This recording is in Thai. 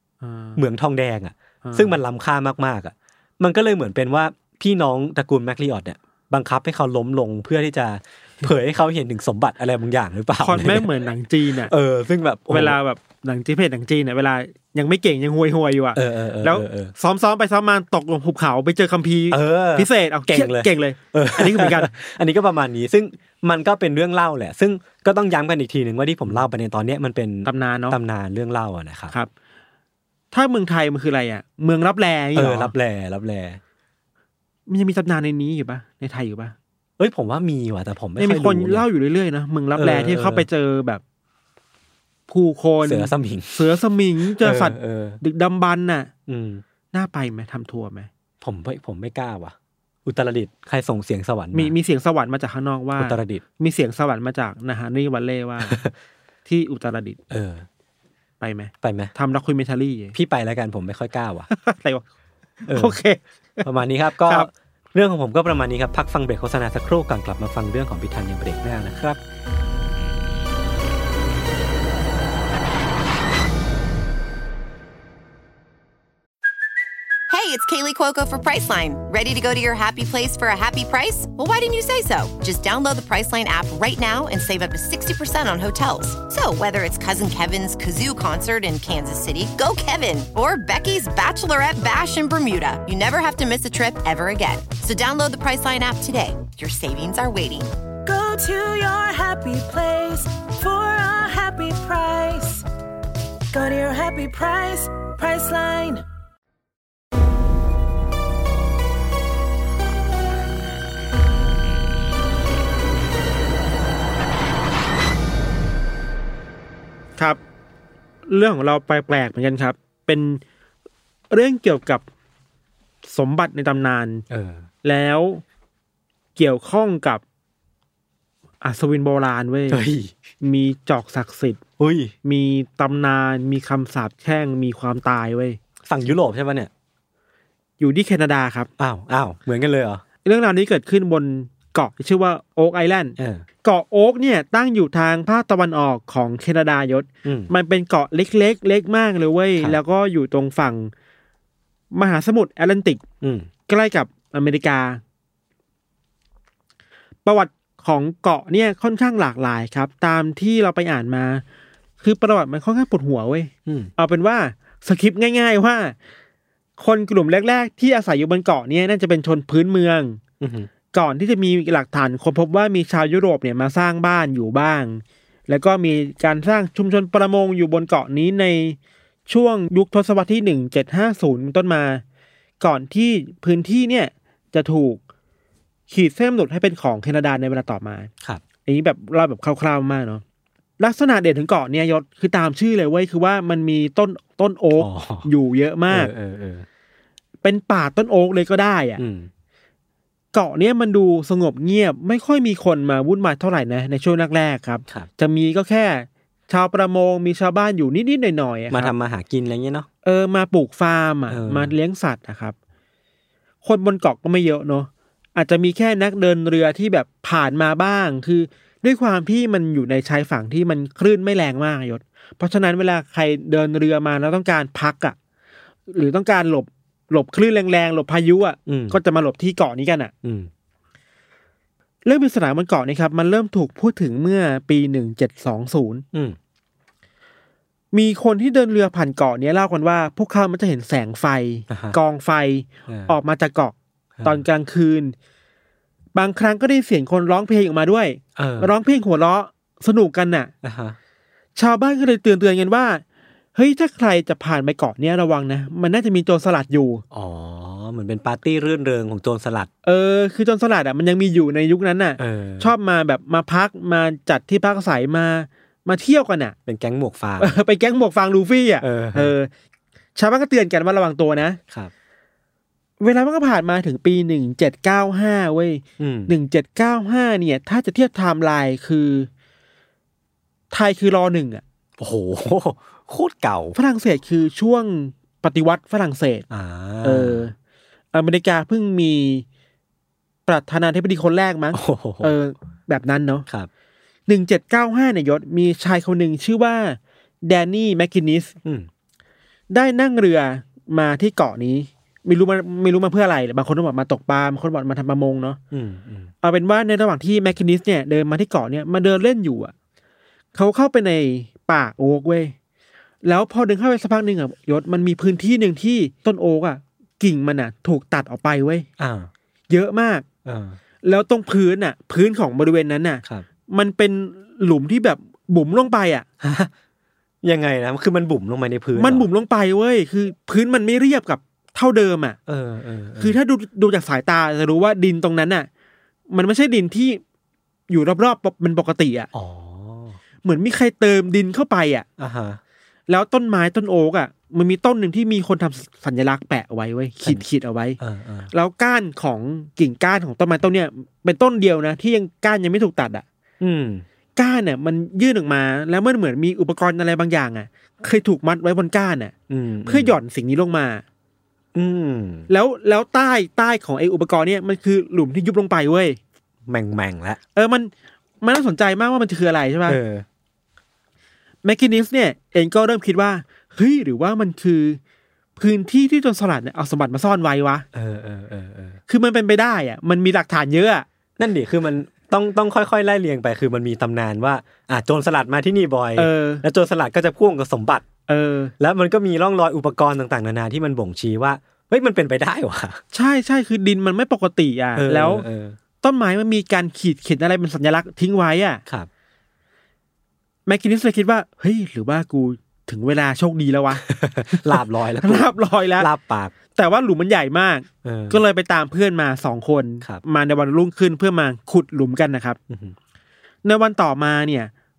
อ่า เหมืองทองแดงอ่ะ อ่า ซึ่งมันล้ำค่ามากๆอ่ะ มันก็เลยเหมือนเป็นว่าพี่น้องตระกูลแมคลีออดเนี่ยบังคับให้เขาล้มลงเพื่อที่จะเผยให้เขาเห็นถึงสมบัติอะไรบางอย่างหรือเปล่า คอนแม่งเหมือนหนังจีนอ่ะ เออ ซึ่งแบบโอ้โห เวลาแบบหนังจีนเพศหนังจีนเนี่ยเวลายังไม่เก่งยังห่วยห่วยๆอยู่อ่ะ เออเออเออ แล้ว เออ ซ้อมซ้อมๆไปซ้อมมาตกลงหุบเขาไปเจอคัมภีร์ เออ พิเศษเอา เก่งเลย เก่งเลย เออ อันนี้คือเหมือนกัน อันนี้ก็ประมาณนี้ซึ่งมันก็เป็นเรื่องเล่าแหละ ซึ่งก็ต้องย้ำกันอีกทีหนึ่งว่าที่ผมเล่าไปในตอนเนี้ยมันเป็น ตำนานเนาะ ตำนานเรื่องเล่าอะนะครับ ครับ ถ้าเมืองไทยมันคืออะไรอ่ะ เมืองรับแรนี่ เอ เหร อ อ รับแลรับแล มันยังมีตำนานในนี้อยู่ปะในไทยอยู่ปะ เอ้ยผมว่ามีว่ะแต่ผมไม่ ยัง ค่ มี อย คน รู้ เล่า เย อยู่เรื่อยๆนะเมืองรับแร เออ ที่เข้า เออ ไปเจอแบบ ผู้คน เสือสมิง เสือสมิงเจอสัตว์ เออเออ ดึกดำบรรพ์น่ะ อืม น่าไปไหมทำทัวร์ไหม ผมไม่ผมไม่กล้าว่ะ อุตรดิตถ์ใครส่งเสียงสวรรค์า มีมีเสียงสวรรค์มาจากข้างนอกว่า อุตรดิตถ์ มีเสียงสวรรค์มาจากนาฮานี่วันเล่ ว่า ที่อุตรดิตถ์ เออ ไปไหม ไปไหม ทำด็อกคุยเมทัลลี่ พี่ไปแล้วกันผมไม่ค่อยกล้าว่ะ อะไรวะ เออ โอเค ประมาณนี้ครับก็ ครับ เรื่องของผมก็ประมาณนี้ครับพักฟังเบรกโฆษณาสักครู่ก่อนกลับมาฟังเรื่องของพิธันในเบรกหน้านะครับ Hey, it's Kaylee Cuoco for Priceline. Ready to go to your happy place for a happy price? Well, why didn't you say so? Just download the Priceline app right now and save up to 60% on hotels. So, whether it's Cousin Kevin's Kazoo concert in Kansas City, go Kevin, or Becky's Bachelorette Bash in Bermuda, you never have to miss a trip ever again. So, download the Priceline app today. Your savings are waiting. Go to your happy place for a happy price. Go to your happy price, Priceline. ครับ เรื่องของเราแปลกๆเหมือนกันครับ เป็นเรื่องเกี่ยวกับสมบัติในตำนาน เออ แล้วเกี่ยวข้องกับอัศวินโบราณเว้ย เฮ้ย มีจอกศักดิ์สิทธิ์ เฮ้ย มีตำนาน มีคำสาปแช่ง มีความตายเว้ย ฝั่งยุโรปใช่ปะเนี่ย อยู่ที่แคนาดาครับ อ้าวอ้าวเหมือนกันเลยเหรอ เรื่องราวนี้เกิดขึ้นบนเกาะที่ชื่อว่าโอ๊กไอแลนด์ เออ เกาะโอ๊กเนี่ยตั้งอยู่ทางภาคตะวันออกของแคนาดายศ อืม มันเป็นเกาะเล็กๆ เล็กมากเลยเว้ย ครับ แล้วก็อยู่ตรงฝั่งมหาสมุทรแอตแลนติก อืม ใกล้กับอเมริกา ประวัติของเกาะเนี่ยค่อนข้างหลากหลายครับ ตามที่เราไปอ่านมา คือประวัติมันค่อนข้างปวดหัวเว้ย อืม เอาเป็นว่าสคริปต์ง่าย ๆ ว่า คนกลุ่มแรก ๆ ที่อาศัยอยู่บนเกาะเนี่ยน่าจะเป็นชนพื้นเมือง อือหือ ก่อนที่จะมีหลักฐานคนพบว่ามีชาวยุโรปเนี่ยมาสร้างบ้านอยู่บ้าง แล้วก็มีการสร้างชุมชนประมงอยู่บนเกาะนี้ในช่วงยุคทศวรรษที่ 1750เป็นต้นมา ก่อนที่พื้นที่เนี่ยจะถูกขีดเส้นกำหนดให้เป็นของแคนาดาในเวลาต่อมา ครับ อันนี้แบบเราแบบคร่าวๆมากเนาะลักษณะเด่นถึงเกาะเนี่ยยศคือตามชื่อเลยเว้ยคือว่ามันมีต้นต้นโอ๊ก อ๋ออ อยู่เยอะมาก เออเออเออ เป็นป่าต้นโอ๊กเลยก็ได้อะ อืม เกาะเนี้ยมันดูสงบเงียบไม่ค่อยมีคนมาวุ่นวายเท่าไหร่นะในช่วงแรกๆครับ ครับ จะมีก็แค่ชาวประมงมีชาวบ้านอยู่นิดๆหน่อยๆอะ มา ค ทำ รับ มาหากินอะไรเงี้ยเนาะ เออมาปลูกฟาร์มอ่ะ เออ มาเลี้ยงสัตว์นะครับ คนบนเกาะก็ไม่เยอะเนาะอาจจะมีแค่นักเดินเรือที่แบบผ่านมาบ้าง คือด้วยความที่มันอยู่ในชายฝั่งที่มันคลื่นไม่แรงมากอะยศ เพราะฉะนั้นเวลาใครเดินเรือมาแล้วต้องการพักอ่ะหรือต้องการหลบหลบคลื่นแรงๆหลบพายุอ่ะ อืม ก็จะมาหลบที่เกาะนี้กันอ่ะ อืม เรื่องปริศนาบนเกาะนี่ครับมันเริ่มถูกพูดถึงเมื่อปี 1720 อืม มีคนที่เดินเรือผ่านเกาะเนี้เล่ากันว่า พวกเขามันจะเห็นแสงไฟ อ่าฮะ กองไฟ เออ ออกมาจากเกาะ ตอนกลางคืน บางครั้งก็ได้ยินเสียงคนร้องเพลงออกมาด้วย เออ ร้องเพลงหัวเราะสนุกกันน่ะ อ่าฮะ ชาวบ้านก็เลยเตือนเตือนๆกันว่า เฮ้ยถ้าใครจะผ่านไปเกาะเนี้ยระวังนะ มันน่าจะมีโจรสลัดอยู่ อ๋อเหมือนเป็นปาร์ตี้รื่นเริงของโจรสลัด เออ คือโจรสลัดอ่ะมันยังมีอยู่ในยุคนั้นน่ะ เออ ชอบมาแบบมาพักมาจัดที่พักอาศัยมา มาเที่ยวกันอ่ะ เป็นแก๊งหมวกฟาง ไปแก๊งหมวกฟางลูฟี่อ่ะ เออ ชาวบ้านก็เตือนกันว่าระวังตัวนะ ครับ เวลามันก็ผ่านมาถึงปีหนึ่งเจ็ดเก้าห้าเว้ย อืม หนึ่งเจ็ดเก้าห้าเนี่ย ถ้าจะเทียบไทม์ไลน์คือ ไทยคือรอหนึ่งอ่ะ โอ้โหโคตรเก่า ฝรั่งเศสคือช่วงปฏิวัติฝรั่งเศส อ่า เออ อเมริกาเพิ่งมีประธานาธิบดีคนแรกมั้ง โอ้โห เออ แบบนั้นเนาะ ครับ หนึ่งเจ็ดเก้าห้าเนี่ยยศ มีชายคนหนึ่งชื่อว่าแดนนี่แมคกินนิส อืม ได้นั่งเรือมาที่เกาะนี้ ไม่รู้มาไม่รู้มาเพื่ออะไรบางคนก็บอกมาตกปลาบางคนบอกมาทำประมงเนาะ อืมอืม เอาเป็นว่าในระหว่างที่แมคคินนิสเนี่ยเดินมาที่เกาะเนี่ยมาเดินเล่นอยู่อ่ะเขาเข้าไปในป่าโอ๊กเว้ยแล้วพอเดินเข้าไปสักพักหนึ่งอ่ะยศมันมีพื้นที่หนึ่งที่ต้นโอ๊กอ่ะ กิ่งมันอ่ะ ถูกตัดออกไปเว้ย อ่า เยอะมาก เออ แล้วตรงพื้นอ่ะ พื้นของบริเวณนั้นอ่ะ ครับ มันเป็นหลุมที่แบบบุ๋มลงไปอ่ะ ฮะยังไงนะคือมันบุ๋มลงไปในพื้น มัน เหรอ บุ๋มลงไปเว้ยคือ พื้นมันไม่เรียบกับเท่าเดิมอ่ะ เออเออเ คือถ้าดูดูจากสายตาจะรู้ว่าดินตรงนั้นน่ะ มันไม่ใช่ดินที่อยู่รอบๆมันปกติอ่ะ อ๋อ เหมือนมีใครเติมดินเข้าไปอ่ะ อ่าฮะ แล้วต้นไม้ต้นโอ๊กอ่ะ มันมีต้นหนึ่งที่มีคนทำสัญลักษณ์แปะเอาไว้ไว้ยขีดขีดเอาไว้ เออเออ แล้วก้านของกิ่งก้านของต้นไม้ต้นเนี้ยเป็นต้นเดียวนะ ที่ยังก้านยังไม่ถูกตัดอ่ะ อืม ก้านเนี่ยมันยื่นออกมาแล้วมันเหมือนมีอุปกรณ์อะไรบางอย่างอ่ะ เคยถูกมัดไว้บนก้านอ่ะ อืม เพื่อหย่อนสิ่งนี้ลงมา อืม แล้วแล้วใต้ใต้ของไอ้อุปกรณ์เนี่ยมันคือหลุมที่ยุบลงไปเว้ย แม่งแม่งๆแล้ว เออ มัน มันน่าสนใจมากว่ามันคืออะไรใช่ป่ะ เออ แมคกินิสเนี่ย เองก็เริ่มคิดว่า เฮ้ย หรือว่ามันคือ พื้นที่ที่โจรสลัดเนี่ยเอาสมบัติมาซ่อนไว้วะ เออเออเออเออ คือมันเป็นไปได้อะมันมีหลักฐานเยอะอะ นั่นดิคือมันต้องต้องค่อยๆไล่เรียงไป คือมันมีตำนานว่าอ่ะโจรสลัดมาที่นี่บ่อย เออ แล้วโจรสลัดก็จะพ่วงกับสมบัติ เออ แล้วมันก็มีร่องรอยอุปกรณ์ต่างๆ นานาที่มันบ่งชี้ว่าเฮ้ยมันเป็นไปได้ว่ะ ใช่ใช่คือดินมันไม่ปกติอ่ะ เออ แล้ว เออ ต้นไม้มันมีการขีดเขียนอะไรเป็นสัญลักษณ์ทิ้งไว้อ่ะ ครับ แมคกินิสเลยคิดว่า เฮ้ย หรือว่ากูถึงเวลาโชคดี แล้ววะ ลาบลอยแล้ว ลาบลอยแล้ว ลาบปาก แต่ว่าหลุมมันใหญ่มาก เออ ก็เลยไปตามเพื่อนมาสองคน ครับ มาในวันรุ่งขึ้นเพื่อมาขุดหลุมกันนะครับ อืม ในวันต่อมาเนี่ย